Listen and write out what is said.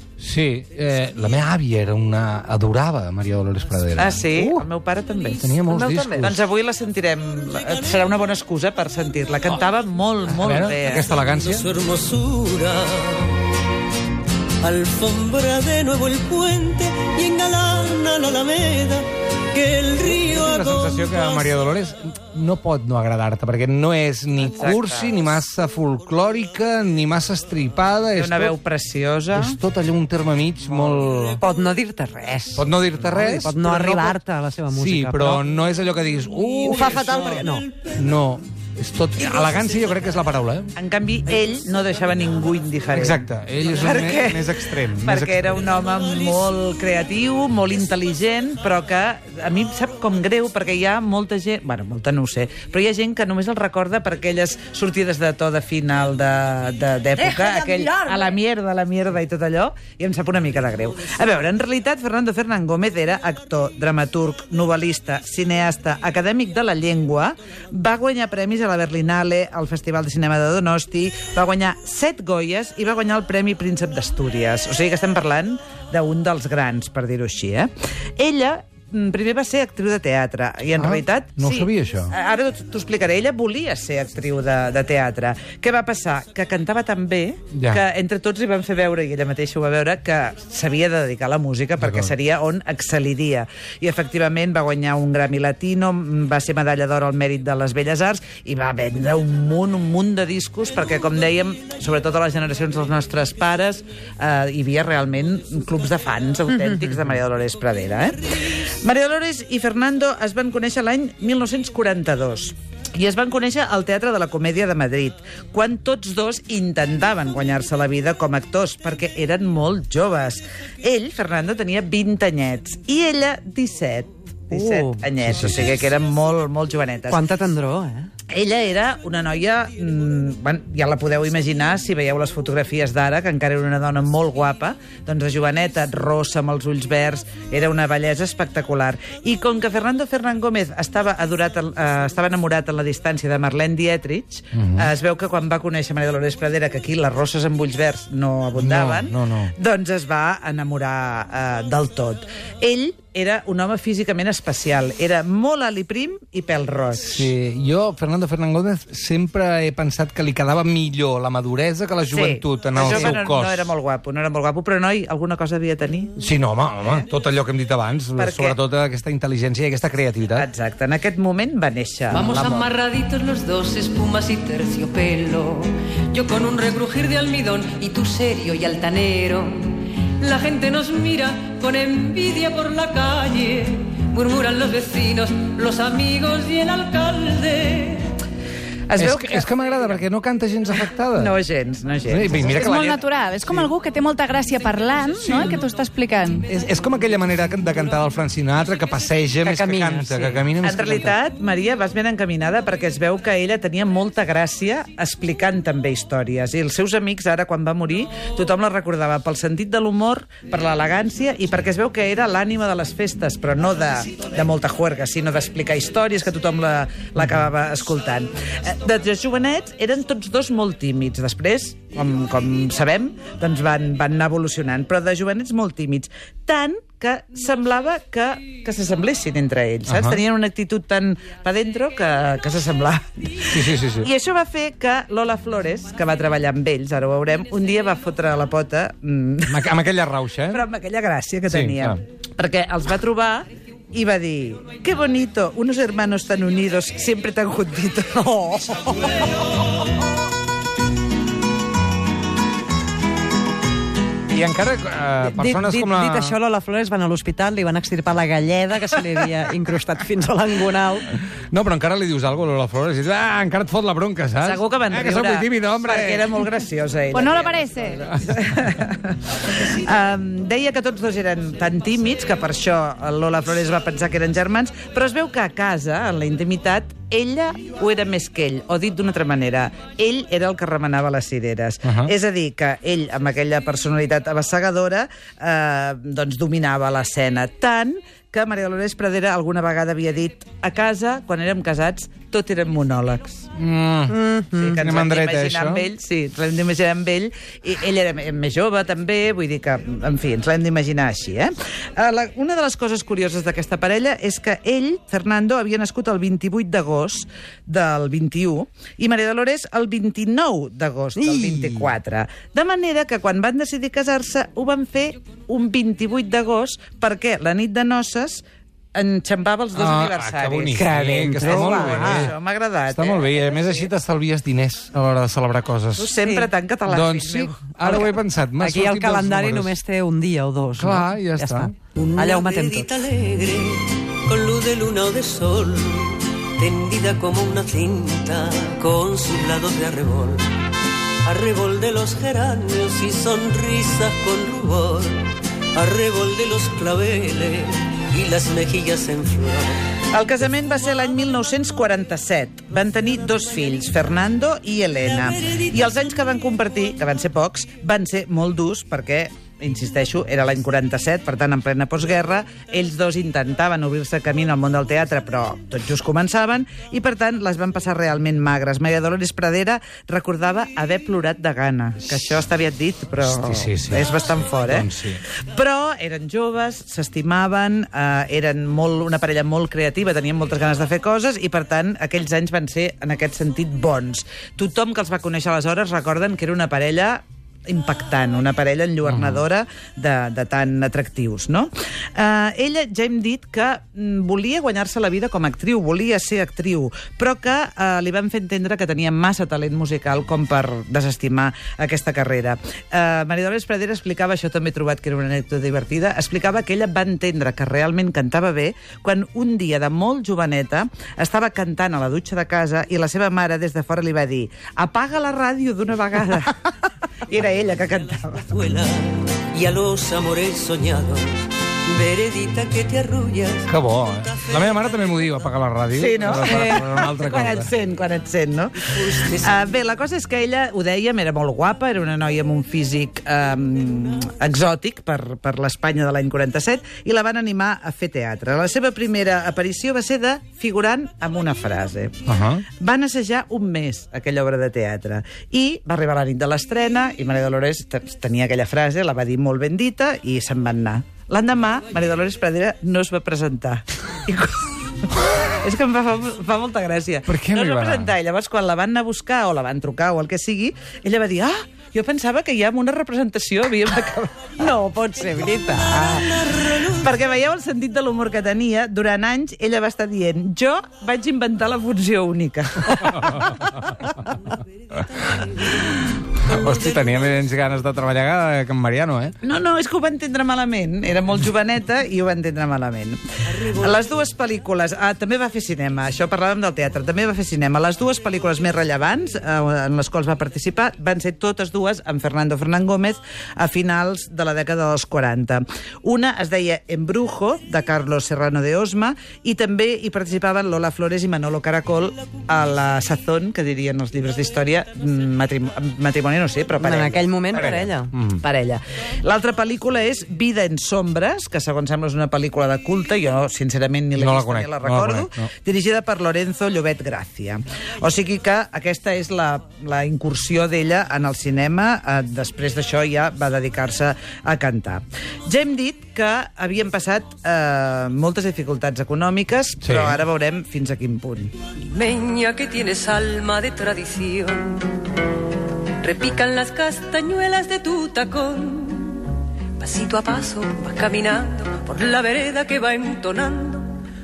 Sí, eh, la meva àvia era una... adorava Maria Dolores Pradera. Ah, sí? Uh, el meu pare també. tenia molts discos. També. Doncs avui la sentirem. Serà una bona excusa per sentir-la. Cantava molt, molt veure, bé. eh? aquesta elegància. su hermosura. Alfombra de nuevo el puente y engalana la alameda que el río la sensació que. Maria Dolores no pot no agradar-te, perquè no és ni Exacte. cursi, ni massa folclòrica, ni massa estripada. Té És una tot, veu preciosa. és tot allò un terme mig molt... Pot no dir-te res. Pot no dir-te res. Pot no arribar-te a la seva música, Sí, però, però- no és allò que diguis... Uh, Ho fa fatal perquè... No. No, és tot... Elegància jo crec que és la paraula, eh? En canvi, ell no deixava ningú indiferent. Exacte, ell és un més extrem. més Perquè extrem. era un home molt creatiu, molt intel·ligent, però que a mi em sap com greu, perquè hi ha molta gent... Bueno, molta no ho sé, però hi ha gent que només el recorda per aquelles sortides de to de final de- de- d'època, aquell a la mierda, a la mierda i tot allò, i em sap una mica de greu. A veure, en realitat, Fernando Fernán Gómez era actor, dramaturg, novel·lista, cineasta, acadèmic de la llengua, va guanyar premis a la Berlinale, al Festival de Cinema de Donosti, va guanyar set Goyes i va guanyar el Premi Príncep d'Astúries. O sigui que estem parlant d'un dels grans, per dir-ho així. Eh? Ella primer va ser actriu de teatre i en Ah, realitat... no ho sabia, això. Ara t'ho explicaré. Ella volia ser actriu de, de teatre. Què va passar? Que cantava tan bé Ja. que entre tots li van fer veure, i ella mateixa ho va veure, que s'havia de dedicar a la música perquè seria on excel·liria. I efectivament va guanyar un Grammy Latino, va ser medalla d'or al mèrit de les Belles Arts i va vendre un munt, un munt de discos perquè, com dèiem, sobretot a les generacions dels nostres pares, eh, hi havia realment clubs de fans autèntics de Maria Dolores Pradera. Eh? Maria Dolores i Fernando es van conèixer l'any 1942 i es van conèixer al Teatre de la Comèdia de Madrid, quan tots dos intentaven guanyar-se la vida com a actors, perquè eren molt joves. Ell, Fernando, tenia 20 anyets i ella 17. 17 Uh, anyets, o sigui que eren molt, molt jovenetes. Quanta tendror, eh? Ella era una noia, mm, bueno, ja la podeu imaginar si veieu les fotografies d'ara, que encara era una dona molt guapa, doncs de joveneta, rossa, amb els ulls verds, era una bellesa espectacular. I com que Fernando Fernán Gómez estava, adorat, eh, estava enamorat a la distància de Marlene Dietrich, Mhm. eh, es veu que quan va conèixer Maria Dolores Pradera, que aquí les rosses amb ulls verds no abundaven, No, no, no. doncs es va enamorar eh, del tot. Ell era un home físicament especial, era molt alt i prim i pèl roig. Sí, jo, Fernando Fernán Gómez, sempre he pensat que li quedava millor la maduresa que la joventut en de el seu no, cos. No era molt guapo, no era molt guapo, però noi, alguna cosa devia tenir. Sí, no, home, home, tot allò que hem dit abans, Perquè- sobretot aquesta intel·ligència i aquesta creativitat. Exacte, en aquest moment va néixer Vamos amarraditos los dos, espumas y terciopelo. Yo con un regrujir de almidón y tú serio y altanero. La gente nos mira con envidia por la calle. Murmuran los vecinos, los amigos y el alcalde. Es És veu que, que... és que m'agrada, perquè no canta gens afectada. No gens, no gens. I mira és que la molt natural, és com algú que té molta gràcia parlant, no?, i que t'ho està explicant. És, és com aquella manera de cantar del Frank Sinatra, que passeja Que més camina, que canta, sí. que camina més En que realitat, Maria, vas ben encaminada perquè es veu que ella tenia molta gràcia explicant també històries. I els seus amics, ara, quan va morir, tothom la recordava pel sentit de l'humor, per l'elegància i perquè es veu que era l'ànima de les festes, però no de, de molta juerga, sinó d'explicar històries que tothom la- l'acabava escoltant. Eh, De, jovenets eren tots dos molt tímids. Després, com, com sabem, doncs van, van anar evolucionant, però de jovenets molt tímids. Tant que semblava que, que s'assemblessin entre ells, saps? Ahà. Tenien una actitud tan pa dentro que, que s'assemblaven. Sí, sí, sí. sí. I això va fer que Lola Flores, que va treballar amb ells, ara ho veurem, un dia va fotre la pota, mm, amb aquella rauxa, eh? però amb aquella gràcia que Sí, tenia. clar. Perquè els va trobar i va «Qué bonito, unos hermanos tan unidos, siempre tan juntitos». I encara eh, persones dit, com la... dit això, Lola Flores van a l'hospital, li van extirpar la galleda que se li havia incrustat fins a l'angonal. No, però encara li dius alguna cosa a Lola Flores i dius, ah, encara et fot la bronca, saps? Segur que van ah, riure. que soc muy tímido, hombre. Perquè era molt graciosa, ella. Pues no lo parece. um, deia que tots dos eren tan tímids que per això Lola Flores va pensar que eren germans, però es veu que a casa, en la intimitat, ella ho era més que ell, o dit d'una altra manera, ell era el que remenava les cireres. Uh. -huh. És a dir, que ell, amb aquella personalitat abassegadora, eh, doncs dominava l'escena tant que Maria Dolores Pradera alguna vegada havia dit a casa, quan érem casats, tot eren monòlegs. Mm. Sí, que ens d'imaginar això? amb ell, sí, ens l'hem d'imaginar amb ell, i ell era més jove també, vull dir que, en fi, ens l'hem d'imaginar així, eh? Eh, La, una de les coses curioses d'aquesta parella és que ell, Fernando, havia nascut el 28 d'agost del 21 i Maria Dolores el 29 d'agost del 24. De manera que quan van decidir casar-se ho van fer un 28 d'agost perquè la nit de noces enxampava els dos Ah, aniversaris. que bonic, Que ben que està molt bé. Això m'ha agradat, Està eh? molt bé, i a més així t'estalvies diners a l'hora de celebrar coses. Tu sempre Sí. tan català, Doncs sí, ara ho he pensat. Aquí el calendari només té un dia o dos. Clar, no? ja està. Allà ho matem tot. alegre, con luz de luna o de sol, tendida como una cinta, con sus lados de arrebol. Arrebol de los geranios y sonrisas con rubor, arrebol de los claveles y las mejillas en flor. El casament va ser l'any 1947. Van tenir dos fills, Fernando i Helena. I els anys que van compartir, que van ser pocs, van ser molt durs perquè insisteixo, era l'any 47, per tant, en plena postguerra, ells dos intentaven obrir-se camí al món del teatre, però tot just començaven, i per tant les van passar realment magres. Maria Dolores Pradera recordava haver plorat de gana, que això està aviat dit, però Hosti, sí, sí. és bastant fort, eh? Doncs sí. Però eren joves, s'estimaven, eh, eren molt, una parella molt creativa, tenien moltes ganes de fer coses i, per tant, aquells anys van ser, en aquest sentit, bons. Tothom que els va conèixer aleshores recorden que era una parella impactant, una parella enlluernadora de, de tan atractius, no? Uh, ella ja hem dit que mm, volia guanyar-se la vida com a actriu, volia ser actriu, però que uh, li van fer entendre que tenia massa talent musical com per desestimar aquesta carrera. Uh, Maria Dolores Pradera explicava, això també he trobat que era una anècdota divertida, explicava que ella va entendre que realment cantava bé quan un dia de molt joveneta estava cantant a la dutxa de casa i la seva mare des de fora li va dir apaga la ràdio d'una vegada. Era ella que cantava. Vuela y a los amores soñados, veredita que te arrullas. Que bo, eh? La meva mare també m'ho diu, apagar la ràdio. Sí, no? Altra quan et sent, quan et sent, no? Uh, bé, la cosa és que ella, ho dèiem, era molt guapa, era una noia amb un físic um, exòtic per, per l'Espanya de l'any 47, i la van animar a fer teatre. La seva primera aparició va ser de figurant amb una frase. Ahà. Van assajar un mes aquella obra de teatre i va arribar la nit de l'estrena i Maria Dolores te- tenia aquella frase, la va dir molt ben dita i se'n van anar. L'endemà, Maria Dolores Pradera no es va presentar. I És que em fa, fa, molta gràcia. Per què no es va presentar, i llavors quan la van anar a buscar o la van trucar o el que sigui, ella va dir, ah, jo pensava que ja amb una representació havíem acabat. No pot ser veritat. Perquè veieu el sentit de l'humor que tenia. Durant anys ella va estar dient jo vaig inventar la funció única. Hosti, tenia més ganes de treballar que en Mariano, eh? No, no, és que ho va entendre malament. Era molt joveneta i ho va entendre malament. Les dues pel·lícules... Ah, també va fer cinema, això parlàvem del teatre. També va fer cinema. Les dues pel·lícules més rellevants eh, en les quals va participar van ser totes dues amb Fernando Fernán Gómez a finals de la dècada dels 40. Una es deia Embrujo, de Carlos Serrano de Osma, i també hi participaven Lola Flores i Manolo Caracol a la Sazón, que dirien els llibres d'història, mm, matrim matrimoni no sé, però parella. En aquell moment, parella. Mm. Parella. L'altra pel·lícula és Vida en sombres, que segons sembla és una pel·lícula de culte, jo sincerament ni l'he No la conec, ni la no la recordo, conec, no. dirigida per Lorenzo Llobet Gracia. O sigui que aquesta és la, la incursió d'ella en el cinema, eh, després d'això ja va dedicar-se a cantar. Ja hem dit que havien passat eh, moltes dificultats econòmiques, Sí. però ara veurem fins a quin punt. Meña que tienes alma de tradición. Repican las castañuelas de tu tacón. Pasito a paso vas caminando por la vereda que va entonando